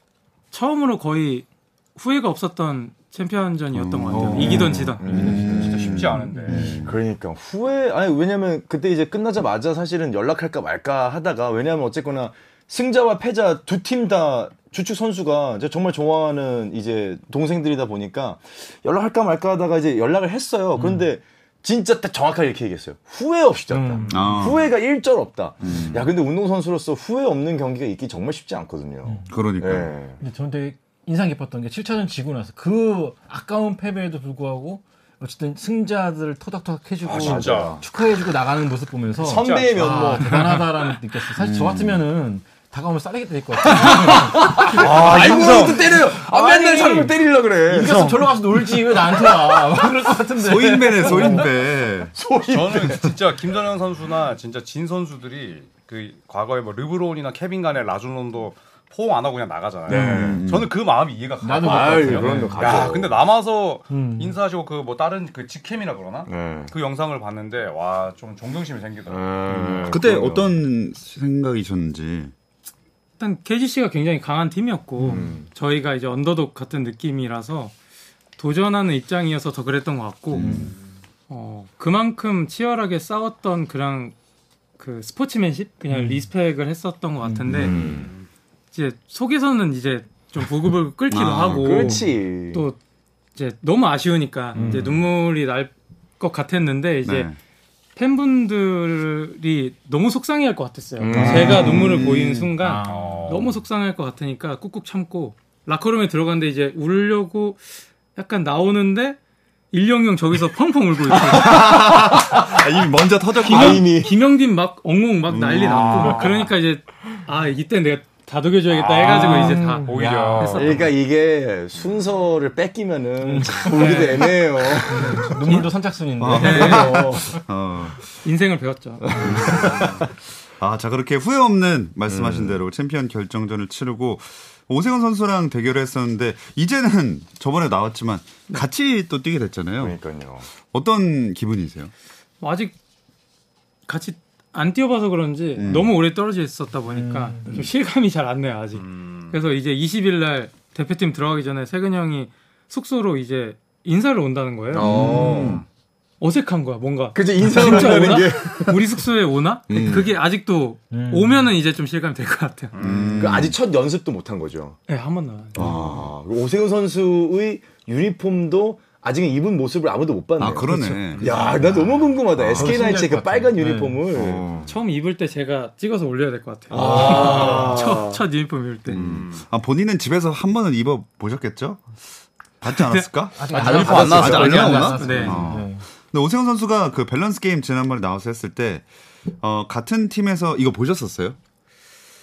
처음으로 거의 후회가 없었던 챔피언전이었던 것 같아요. 이기던 지던. 진짜 쉽지 않은데. 그러니까 후회 아니 왜냐면 그때 이제 끝나자마자 사실은 연락할까 말까 하다가 왜냐면 어쨌거나 승자와 패자 두 팀 다 주축 선수가 이제 정말 좋아하는 이제 동생들이다 보니까 연락할까 말까 하다가 이제 연락을 음. 했어요. 그런데 진짜 딱 정확하게 이렇게 얘기했어요. 후회 없이 졌다. 음. 아. 후회가 일절 없다. 야 근데 운동선수로서 후회 없는 경기가 있기 정말 쉽지 않거든요. 음. 그러니까. 예. 근데 저는 되게 인상 깊었던 게 7차전 지고 나서 그 아까운 패배에도 불구하고 어쨌든 승자들을 토닥토닥 해주고 아, 진짜. 축하해주고 나가는 모습 보면서 선배의 아, 면모. 음. 대단하다라는 느꼈어요. 사실 저 같으면은 다가오면 싸대기 때릴 것 같아요. 아이고 또 때려요. 아, 맨날 아니. 사람을 때리려 그래. 이겼으면 절로 가서 놀지 왜 나한테 와? 막 그럴 것 같은데. 소인배네 소인배. 저는 진짜 김선영 선수나 진짜 진 선수들이 그 과거에 뭐 르브론이나 케빈 간의 라줄론도 포옹 안 하고 그냥 나가잖아요. 저는 그 마음이 이해가 가요. 나도 그럴 아유, 것 같아요. 그런 거 야, 가죠. 근데 남아서 음. 인사하시고 그 뭐 다른 그 직캠이라 그러나 네. 그 영상을 봤는데 와 좀 존경심이 생기더라고요. 그때 어떤 생각이셨는지. 일단 KGC가 굉장히 강한 팀이었고 음. 저희가 이제 언더독 같은 느낌이라서 도전하는 입장이어서 더 그랬던 것 같고 음. 어, 그만큼 치열하게 싸웠던 그냥 그 스포츠맨십 그냥 리스펙을 했었던 것 같은데 음. 이제 속에서는 이제 좀 부글부글 끓기도 아, 하고 그렇지. 음. 또 이제 너무 아쉬우니까 이제 눈물이 날 것 같았는데 이제 네. 팬분들이 너무 속상해할 것 같았어요. 음. 제가 눈물을 보이는 순간 어. 너무 속상할 것 같으니까 꾹꾹 참고 라커룸에 들어갔는데 이제 울려고 약간 나오는데 일영이 형 저기서 펑펑 울고 있어요. 아, 이미 먼저 터졌고. 아, 이미. 김영진 막 엉엉 음. 막 난리 아. 났고 막 그러니까 이제 아 이때 내가 다독여줘야겠다 해가지고 이제 음. 다 아. 오히려 했었던 그러니까 이게 순서를 뺏기면은 음. 보기도 애매해요. 눈물도 선착순인데. 어. 인생을 배웠죠. 아, 자, 그렇게 후회 없는 말씀하신 대로 챔피언 결정전을 치르고 오세훈 선수랑 대결을 했었는데 이제는 저번에 나왔지만 같이 또 뛰게 됐잖아요. 그러니까요. 어떤 기분이세요? 뭐 아직 같이 안 뛰어봐서 그런지 음. 너무 오래 떨어져 있었다 보니까 좀 실감이 잘 안 나요 아직. 음. 그래서 이제 20일 날 음. 대표팀 들어가기 전에 세근 형이 숙소로 이제 인사를 온다는 거예요. 어색한 거야 뭔가 어. 그치, 인사를 진짜 한다는 오나? 게. 음. 우리 숙소에 오나? 그게 아직도 오면은 이제 좀 실감이 될 것 같아요. 음. 그 아직 첫 연습도 못 한 거죠. 네, 한 번도 안. 해요. 아, 오세훈 선수의 유니폼도 아직은 입은 모습을 아무도 못 봤네요. 아, 그러네. 야, 나 너무 궁금하다. SK 나이츠의 신기할 그 것 빨간 같아요. 유니폼을. 어. 처음 입을 때 제가 찍어서 올려야 될 것 같아요. 아. 음. 첫, 첫 유니폼 입을 때. 아, 본인은 집에서 한 번은 입어 보셨겠죠? 받지 않았을까? 네. 아직 안 알려고 안 나왔어요. 아직 알려고 안 나왔어요. 네. 어. 근데 오세훈 선수가 그 밸런스 게임 지난번에 나와서 했을 때 어, 같은 팀에서 이거 보셨었어요?